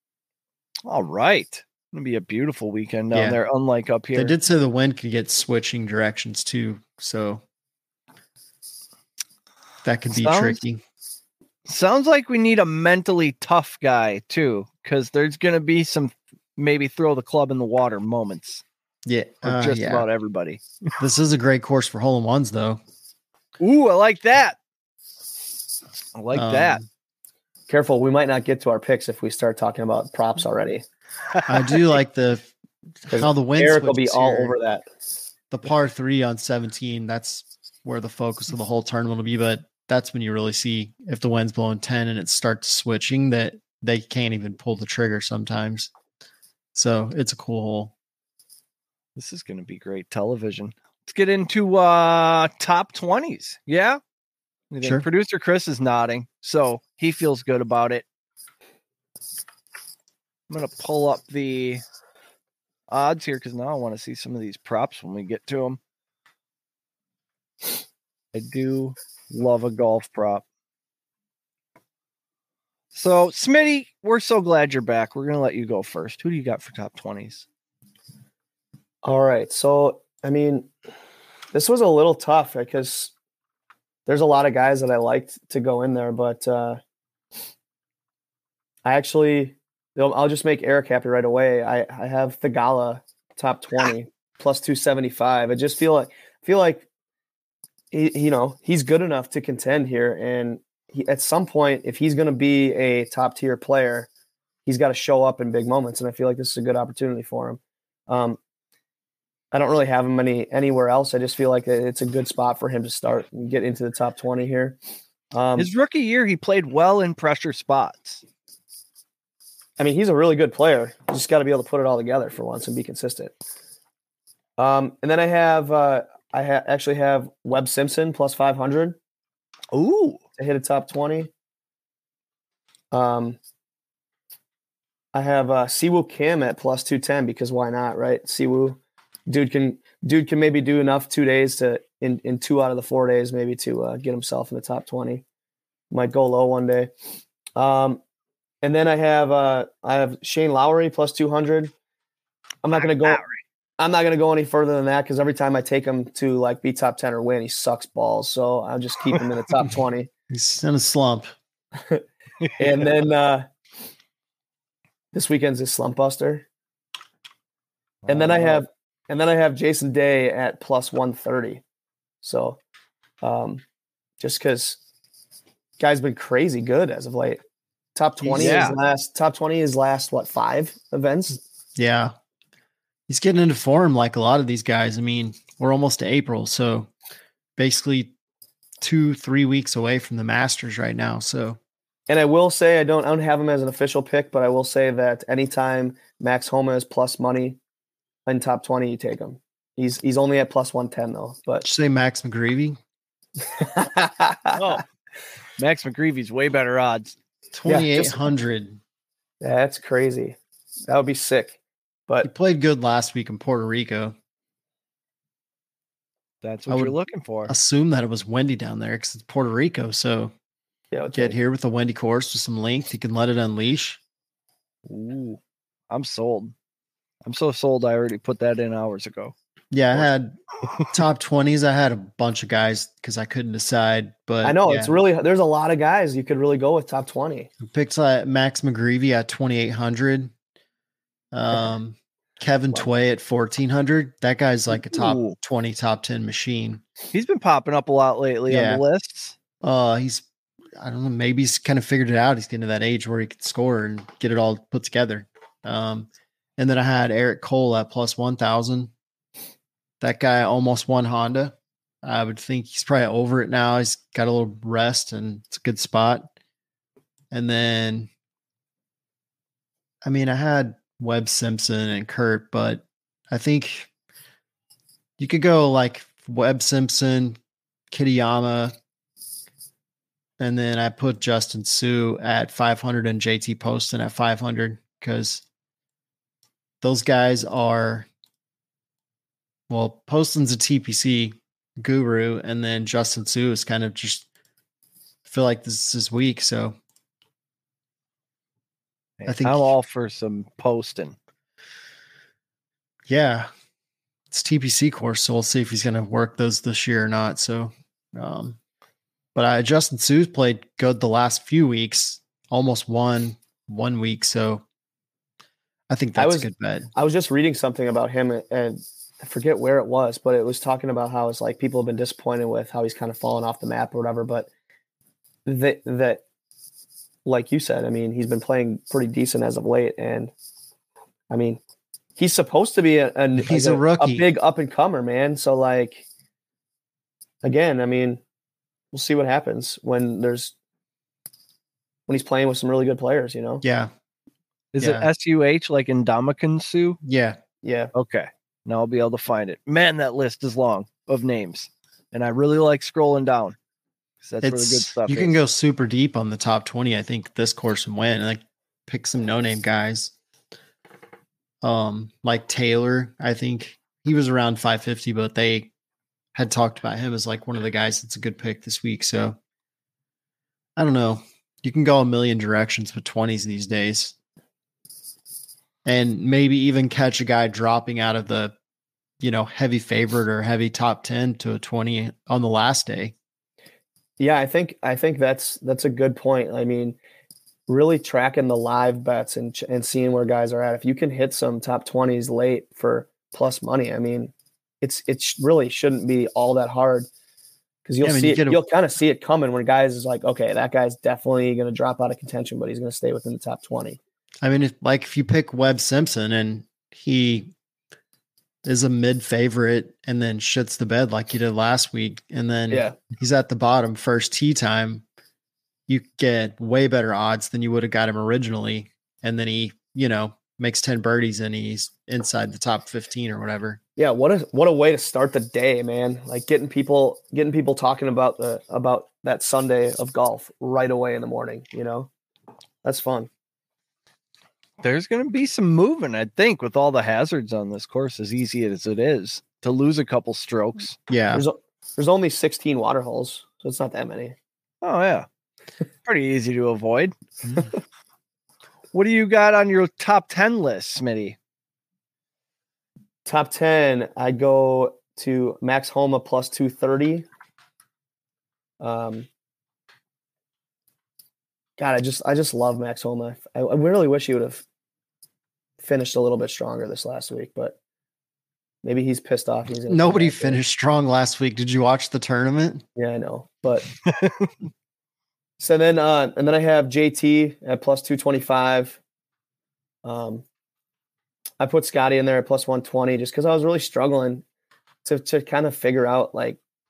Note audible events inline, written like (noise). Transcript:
All right. To be a beautiful weekend down Yeah. there, unlike up here. They did say the wind could get switching directions too, so that could be Sounds- tricky. Sounds like we need a mentally tough guy, too, because there's going to be some maybe throw the club in the water moments Yeah, uh, just yeah. about everybody. (laughs) This is a great course for hole in ones, though. Ooh, I like that. I like that. Um, careful. We might not get to our picks if we start talking about props (laughs) already. I do (laughs) like the how the wind Eric will be switches all over that. the par three on 17 that's where the focus of the whole tournament will be but that's when you really see if the wind's blowing 10 and it starts switching that they can't even pull the trigger sometimes so it's a cool hole This is going to be great television. Let's get into uh top 20s. Yeah? Sure. Producer Chris is nodding, so he feels good about it. I'm going to pull up the odds here because now I want to see some of these props when we get to them. I do love a golf prop. So, Smitty, we're so glad you're back. We're going to let you go first. Who do you got for top 20s? All right. So, I mean, this was a little tough because there's a lot of guys that I liked to go in there, but uh, I actually I'll just make Eric happy right away. I, I have Theegala top 20 plus 275. I just feel like feel like he, you know he's good enough to contend here, and he, at some point, if he's going to be a top tier player, he's got to show up in big moments, and I feel like this is a good opportunity for him. Um, I don't really have him any anywhere else. I just feel like it's a good spot for him to start and get into the top 20 here. Um, His rookie year, he played well in pressure spots. I mean, he's a really good player. You just got to be able to put it all together for once and be consistent. Um, and then I have, uh, I ha- actually have Webb Simpson plus 500 Ooh, to hit a top 20. Um, I have uh, Siwoo Kim at plus 210 because why not, right? Siwoo, dude can dude can maybe do enough two days to in in two out of the four days maybe to uh, get himself in the top 20. Might go low one day. Um, and then I have uh, I have Shane Lowry plus 200. I'm not gonna go. I'm not gonna go any further than that because every time I take him to like be top 10 or win, he sucks balls. So I'll just keep him in the top (laughs) 20. He's in a slump. (laughs) and then uh this weekend's a slump buster. And then I have and then I have Jason Day at plus 130. So um just because guy's been crazy good as of late. Top 20 Yeah. is last top 20 is last what five events? Yeah. He's getting into form like a lot of these guys. I mean, we're almost to April, so basically two, three weeks away from the Masters right now. So And I will say I don't I don't have him as an official pick, but I will say that anytime Max Homa is plus money in top 20, you take him. He's he's only at plus 110 though, but did you say Max McGreevy? (laughs) oh, Max McGreevy's way better odds. Yeah, Twenty eight just- That's crazy. That would be sick. But he But played good last week in Puerto Rico. That's I what you're looking for. Assume that it was windy down there because it's Puerto Rico. So yeah, get here with a windy course with some length. You can let it unleash. Ooh, I'm sold. I'm so sold. I already put that in hours ago. Yeah, I had (laughs) top twenties. I had a bunch of guys because I couldn't decide. But I know yeah, it's really there's a lot of guys you could really go with top 20. I picked uh, Max McGreevy at twenty eight hundred. Um, Kevin Wow. Tway at fourteen hundred. That guy's like a top Ooh. twenty, top ten machine. He's been popping up a lot lately Yeah. on the lists. Uh, he's I don't know. Maybe he's kind of figured it out. He's getting to that age where he can score and get it all put together. Um, and then I had Eric Cole at plus one thousand. That guy almost won Honda. I would think he's probably over it now. He's got a little rest and it's a good spot. And then, I mean, I had Webb Simpson and Kurt, but I think you could go like Webb Simpson, Kitayama, and then I put Justin Suh at 500 and JT Poston at 500 because those guys are, well, Poston's a TPC guru, and then Justin Suh is kind of just feel like this is week. So I think- I'm all for some Poston. yeah, it's TPC course, so we'll see if he's going to work those this year or not. So, um, but I Justin Suh's played good the last few weeks, almost won one week, so I think I that's was- a good bet. I was just reading something about him and- and I forget where it was, but it was talking about how it's like people have been disappointed with how he's kind of fallen off the map or whatever. But that that like you said, I mean, he's been playing pretty decent as of late, and I mean, he's supposed to be a, a He's like a rookie. a big up and comer, man. So like, again, I mean, we'll see what happens when there's when he's playing with some really good players. You know, Yeah, Is Yeah. it S U H like Indomitian Sue? yeah. yeah. Okay. Now I'll be able to find it. Man, that list is long of names. And I really like scrolling down. That's where the good It's stuff you is. can go super deep on the top twenty. I think this course and win. and, Like pick some no name guys. Um, like Taylor, I think he was around five fifty, but they had talked about him as like one of the guys that's a good pick this week. So I don't know. You can go a million directions with twenties these days, and maybe even catch a guy dropping out of the, you know, heavy favorite or heavy top ten to a twenty on the last day. Yeah, I think I think that's that's a good point. I mean, really tracking the live bets and and seeing where guys are at. If you can hit some top 20s late for plus money, I mean, it's it really shouldn't be all that hard because you'll Yeah, I mean, see you it, a, you'll kind of see it coming when guys is like, okay, that guy's definitely going to drop out of contention, but he's going to stay within the top 20. I mean, if like if you pick Webb Simpson and he is a mid favorite and then shits the bed like he did last week, and then Yeah. he's at the bottom first tee time, you get way better odds than you would have got him originally. And then he, you know, makes 10 birdies and he's inside the top 15 or whatever. Yeah, what a what a way to start the day, man. Like getting people getting people talking about the about that Sunday of golf right away in the morning, you know. That's fun. There's going to be some moving, I think, with all the hazards on this course, as easy as it is to lose a couple strokes. Yeah. There's there's only 16 water holes, so it's not that many. Oh, yeah. Pretty easy to avoid. (laughs) what do you got on your top 10 list, Smitty? Top 10, I go to Max Homa plus 230. Um God, I just I just love Max Homa. I, I really wish he would have finished a little bit stronger this last week, but maybe he's pissed off. He's Nobody finished strong last week. Did you watch the tournament? Yeah, I know. But (laughs) so then uh and then I have JT at plus 225. Um I put Scotty in there at plus 120 just because I was really struggling to to kind of figure out like